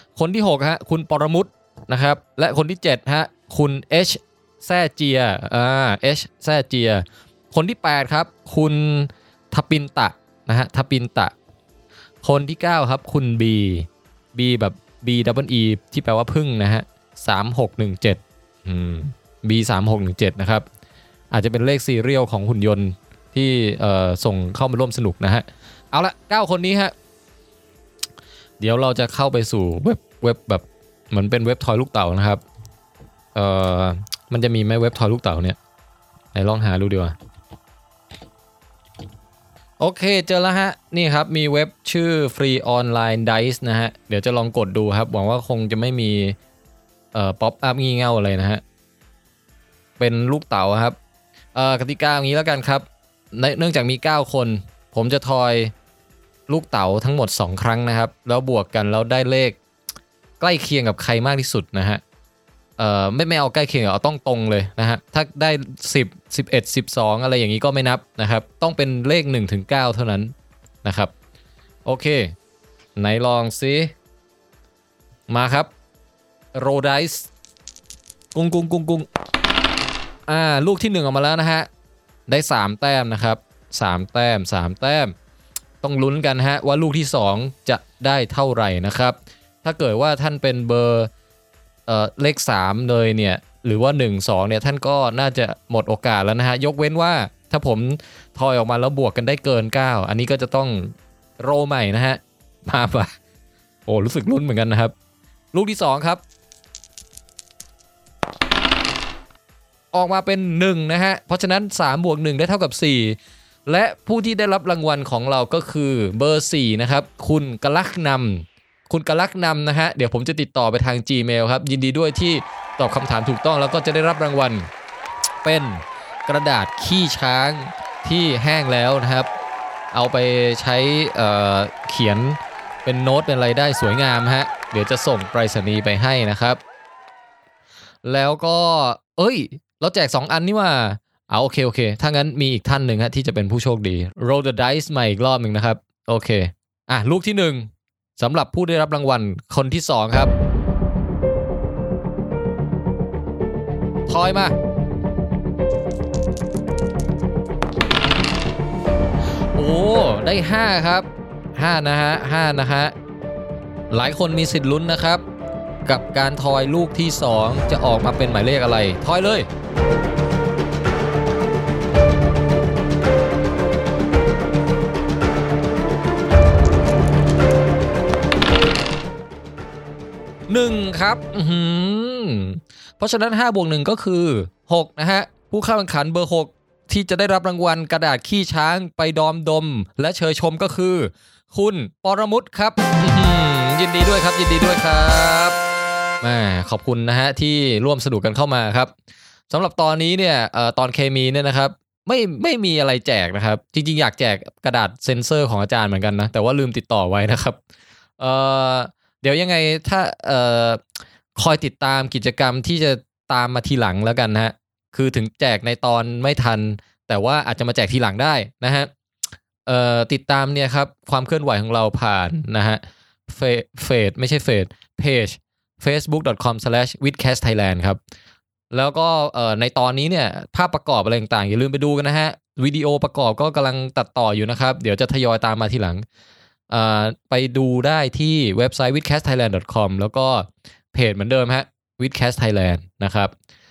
คนที่ 6 ฮะ คุณปรมุตนะครับ และคนที่ 7 ฮะ คุณ H แซ่เจีย อ่า H แซ่เจีย คนที่ 8 ครับ คุณทปินตะ นะฮะทปินตะ คนที่ 9 ครับ คุณ B B แบบ B double E ที่แปลว่าพึ่งนะฮะ 3617 อืม B 3617 นะครับ อาจจะเป็นเลขซีเรียลของหุ่นยนต์ที่เอ่อส่งเข้ามาร่วมสนุกนะฮะ เอาละ 9 คนนี้ฮะ เดี๋ยวเราจะเข้าไปสู่เว็บเว็บแบบเหมือนเป็นเว็บทอยลูกเต่านะครับ เอ่อ มันจะมีไหมเว็บทอยลูกเต่าเนี่ย ไหนลองหาดูดีกว่า โอเคเจอแล้วฮะ นี่ครับ มีเว็บชื่อ Free Online Dice นะฮะ เดี๋ยวจะลองกดดูครับ หวังว่าคงจะไม่มี เอ่อ ป๊อปอัพงี่เง่าอะไรนะฮะ เป็นลูกเต๋าครับ เอ่อกติกาอย่างนี้แล้วกันครับในเนื่องจากมี 9 คน ผมจะทอยลูกเต๋าทั้งหมด 2 ครั้งนะครับ แล้วบวกกันแล้วได้เลข ใกล้เคียงกับใครมากที่สุดนะฮะ เอ่อไม่ไม่เอาใกล้เคียงหรอกเอาต้องตรงเลยนะฮะ ถ้าได้ 10 11 12 อะไรอย่างนี้ก็ไม่นับนะครับ ต้องเป็นเลข1ถึง9เท่านั้นนะครับ โอเค ไหนลองซิ มาครับโรด i ส์กุงกุงกุงกุงอ่า ลูกที่ 1 ออกมาแล้วนะฮะ ได้ 3 แต้มนะครับ 3 แต้ม 3 แต้ม ต้องลุ้นกันฮะ ว่าลูกที่ 2 จะได้เท่าไหร่นะครับ ถ้าเกิดว่าท่านเป็นเบอร์ เอ่อเลข 3 เลยเนี่ย หรือว่า 1 2เนี่ยท่านก็น่าจะหมดโอกาสแล้วนะฮะ ยกเว้นว่าถ้าผมทอยออกมาแล้วบวกกันได้เกิน 9 อันนี้ก็จะต้องโรใหม่นะฮ ะ มาปะโอ้ รู้สึกลุ้นเหมือนกันนะครับ ลูกที่ 2 ครับ ออกมาเป็น 1 นะฮะ เพราะฉะนั้น 3 บวก 1 ได้เท่ากับ 4 และผู้ที่ได้รับรางวัลของเราก็คือเบอร์ 4 นะครับ คุณกลักนำคุณกลักนำนะฮะ เดี๋ยวผมจะติดต่อไปทาง Gmail ครับ ยินดีด้วยที่ตอบคำถามถูกต้องแล้วก็จะได้รับรางวัล เป็นกระดาษขี้ช้างที่แห้งแล้วนะครับ เอาไปใช้เอ่อเขียนเป็นโน้ตเป็นอะไรได้สวยงามฮะ เดี๋ยวจะส่งไปรษณีย์ไปให้นะครับ แล้วก็ เอ้ย เราแจก 2 อันนี่ว่า เอาโอเค โอเค ถ้างั้นมีอีกท่านหนึ่งฮะที่จะเป็นผู้โชคดี roll the dice ใหม่อีกรอบหนึ่งนะครับ โอเค อ่ะ ลูกที่ 1สำหรับผู้ได้รับรางวัลคนที่ 2 ครับ ทอยมา โอ้ ได้ 5 ครับ 5 นะฮะ 5 นะฮะ หลายคนมีสิทธิ์ลุ้นนะครับ กับการทอยลูกที่ 2 จะออกมาเป็นหมายเลขอะไร ทอยเลย หนึ่งครับอื้อหือเพราะฉะนั้น 5 บวกหนึ่งก็คือ 6 นะฮะ ผู้เข้าแข่งขันเบอร์ 6 ที่จะได้รับรางวัลกระดาษขี้ช้างไปดอมดม และเชยชมก็คือ คุณปรมุตครับอื้อหือยินดีด้วยครับ ยินดีด้วยครับแม่ขอบคุณนะฮะ ที่ร่วมสนุกกันเข้ามาครับสำหรับตอนนี้เนี่ยเอ่อตอนเคมีเนี่ยนะครับ ไม่ไม่มีอะไรแจกนะครับ จริง ๆ อยากแจกกระดาษเซ็นเซอร์ของอาจารย์เหมือนกันนะ แต่ว่าลืมติดต่อไว้นะครับ เอ่อเดี๋ยวยังไงถ้าเอ่อคอยติดตามกิจกรรมที่จะตามมาทีหลังแล้วกันนะฮะ คือถึงแจกในตอนไม่ทัน แต่ว่าอาจจะมาแจกทีหลังได้นะฮะเอ่อติดตามเนี่ยครับ ความเคลื่อนไหวของเราผ่านนะฮะเฟเฟซไม่ใช่เฟซเพจ facebook.com/withcastthailand ครับ แล้วก็เอ่อในตอนนี้เนี่ยภาพประกอบอะไรต่างๆ อย่าลืมไปดูกันนะฮะ วิดีโอประกอบก็กำลังตัดต่ออยู่นะครับ เดี๋ยวจะทยอยตามมาทีหลัง อ่าไปดูได้ที่เว็บไซต์ withcastthailand.com แล้วก็เพจเหมือนเดิมฮะ withcast thailand นะครับ